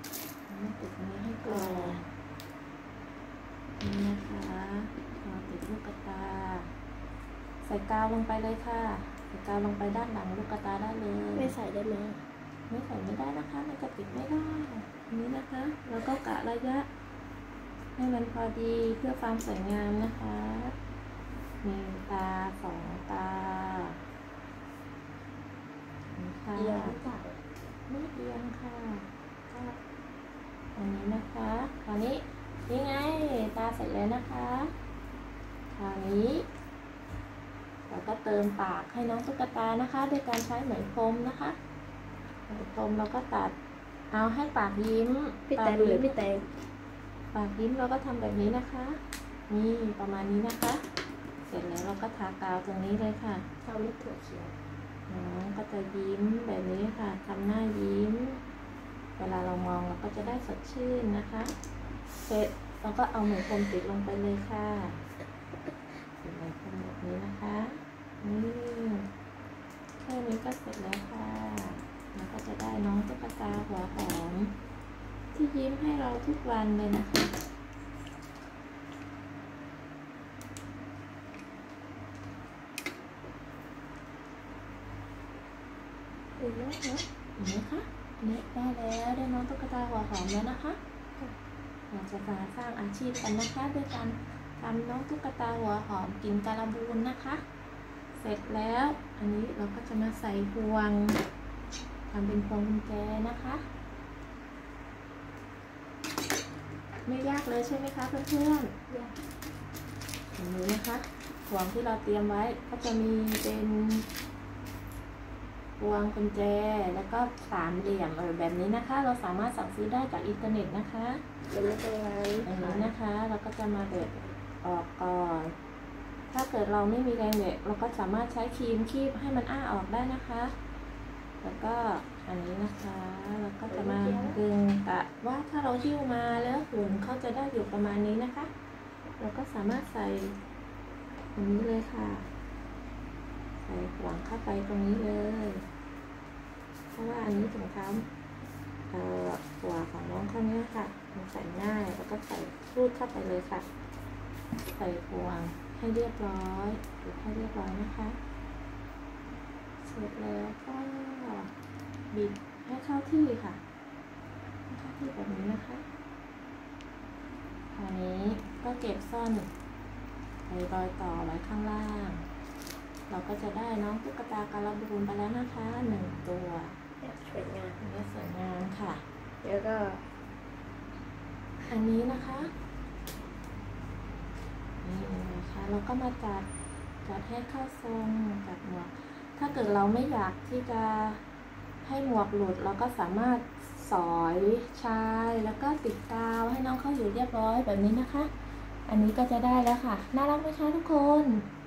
เอามาติดตรงนี้ให้ก่อนนี่นะคะ เราติดลูกกระตา ใส่กาวลงไปเลยค่ะ ใส่กาวลงไปด้านหลังลูกกระตาได้เลย ไม่ใส่ได้ไหมไม่ใส่ไม่ได้นะคะมันจะติดไม่ได้อันนี้นะคะ แล้วก็กะระยะ ให้มันพอดีเพื่อความสวยงามนะคะ มีตาสองตานี่ค่ะเอียงหรือเปล่าไม่เอียงค่ะก็อันนี้นะคะคราวนี้นี่ไงตาเสร็จแล้วนะคะ คราวนี้เราก็เติมปากให้น้องตุ๊กตานะคะด้วยการใช้ไหมพรมนะคะไหมพรมเราก็ตัดเอาให้ปากยิ้มพี่ปาแตกงหรือยิ้มพี่แตงปากยิ้มเราก็ทำแบบนี้นะคะ นี่ประมาณนี้นะคะ เสร็จแล้วเราก็ทากาวตรงนี้เลยค่ะทำไม่ถั่วเขียวน้องก็จะยิ้มแบบนี้ค่ะทำหน้ายิ้ม เวลาเรามองเราก็จะได้สดชื่นนะคะ เสร็จเราก็เอาไหมพรมติดลงไปเลยค่ะ ติดไหมพรมแบบนี้นะคะนี่แค่นี้ก็เสร็จแล้วค่ะแล้วก็จะได้น้องตุ๊กตาหัวหอมที่ยิ้มให้เราทุกวันเลยนะคะอืมนะเห็นไหมคะนี่ได้แล้วได้น้องตุ๊กตาหัวหอมแล้วนะคะเราจะมาสร้างอาชีพกันนะคะด้วยการ ทำน้องตุ๊กตาหัวหอมกินการบูนนะคะ เสร็จแล้วอันนี้เราก็จะมาใส่พวงทำเป็นพวงกุญแจนะคะ ไม่ยากเลยใช่ไหมคะเพื่อนๆยากอย่างนี้นะคะพวงที่เราเตรียมไว้ก็จะมีเป็นพวงกุญแจแล้วก็สามเหลี่ยมเออแบบนี้นะคะ เราสามารถสั่งซื้อได้จากอินเทอร์เน็ตนะคะเดี๋ยวไม่เป็นไรอย่างนี้นะคะ เราก็จะมาเด็ด ออกก่อน ถ้าเกิดเราไม่มีแรงเด็ดเราก็สามารถใช้ครีมคีบให้มันอ้าออกได้นะคะ แล้วก็อันนี้นะคะเราก็จะมาดึงกะว่าถ้าเราหิ้วมาแล้วหุ่นเขาจะได้อยู่ประมาณนี้นะคะ เราก็สามารถใส่ตรงนี้เลยค่ะ ใส่ห่วงเข้าไปตรงนี้เลย เพราะว่าอันนี้ถุงเท้าหัวของน้องเขาเนี้ยค่ะ มันใส่ง่ายแล้วก็ใส่รูดเข้าไปเลยค่ะ ใส่ห่วงให้เรียบร้อยปิดให้เรียบร้อยนะคะ เสร็จแล้วก็บิดให้เข้าที่ค่ะให้เข้าที่แบบนี้นะคะคราวนี้ก็เก็บซ่อนไอ้รอยต่อไว้ข้างล่าง เราก็จะได้น้องตุ๊กตาการะบูนไปแล้วนะคะหนึ่งตัวแบบสวยงามอันนี้สวยงามค่ะ แล้วก็ อันนี้นะคะ นี่นะคะเรา ก็มาจัดจัดให้เข้าทรงจัดหมวก ถ้าเกิดเราไม่อยากที่จะให้หมวกหลุดเราก็สามารถสอยชายแล้วก็ติดกาวให้น้องเข้าอยู่เรียบร้อยแบบนี้นะคะ อันนี้ก็จะได้แล้วค่ะ น่ารักไหมคะทุกคน